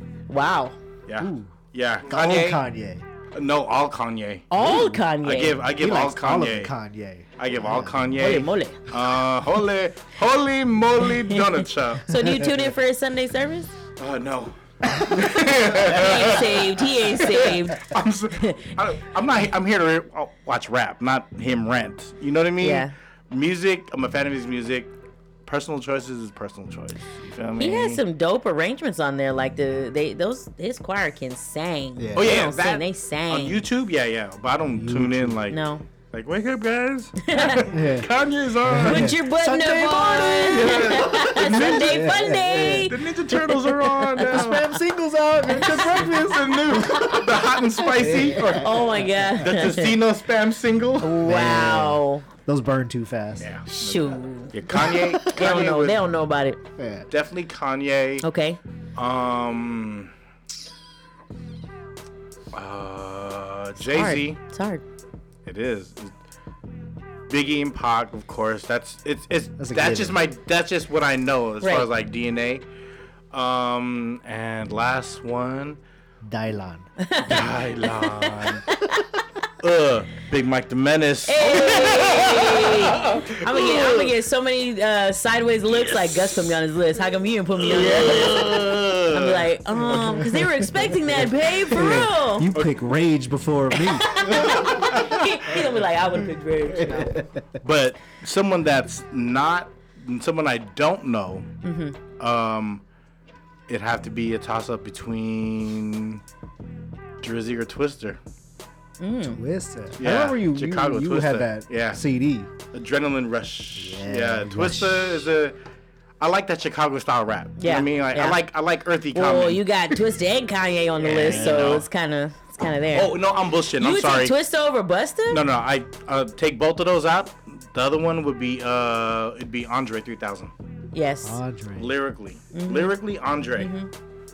Wow. Yeah. Yeah. Old Kanye. Kanye. no, all Kanye. All Kanye. I give I give He all likes all of Kanye. Kanye. I give all Holy Kanye. moly. Uh, holy, holy moly, donut shop. So do you tune in for his Sunday service? Oh no, He Uh. ain't saved. He ain't saved. I'm, s- I, am not. I'm here to re- oh, watch rap, not him rant. You know what I mean? Yeah. Music. I'm a fan of his music. Personal choices is personal choice. You feel me? He has some dope arrangements on there. Like the they those his choir can sing. Yeah. Oh They yeah, don't that, sing, they on sang. YouTube. Yeah, yeah. But I don't tune in like No. Like wake up, guys. Yeah. Kanye's on. Put your button Sunday up on Sunday fun day. The Ninja Turtles are on. Now. Spam singles out. the breakfast and new. The hot and spicy. Or Oh my god. the casino spam single. wow. Those burn too fast. Yeah. Shoot. Yeah, Kanye. Kanye They don't know. was They don't know about it. Yeah. Definitely Kanye. Okay. Um. Uh, Jay Hard. Z. It's hard. It is. Biggie and Pac, of course. That's it's it's That's that's, a given. just my that's just what I know as Right. far as like DNA. Um, and last one, Dylan. Dylan. uh, Big Mike the Menace. I'm gonna get. I'm gonna get so many uh, sideways looks. Like Gus put me on his list. How come you didn't put me on? your list? Ugh. I'm like, um, because they were expecting that, babe, for real. You pick Rage before me. He, he gonna be like, I would have picked Rage. but someone that's not someone I don't know, Mm-hmm. um, it'd have to be a toss up between Drizzy or Twister. Twister. Yeah, I remember you, you, Chicago you Twister. had that Yeah. CD. Adrenaline Rush. Yeah, Rush. Twister is a. I like that Chicago style rap. You know what Yeah, I mean, like yeah. I like I like earthy comedy. Well, Oh, you got Twista and Kanye on the list, so no. it's kind of it's kind of there. oh no, I'm bullshitting. you I'm would sorry. take Twista over Busta? No, no, I uh, take both of those out. The other one would be uh, it'd be Andre 3000. Yes. Uh, Andre. Lyrically, Mm-hmm. lyrically Andre.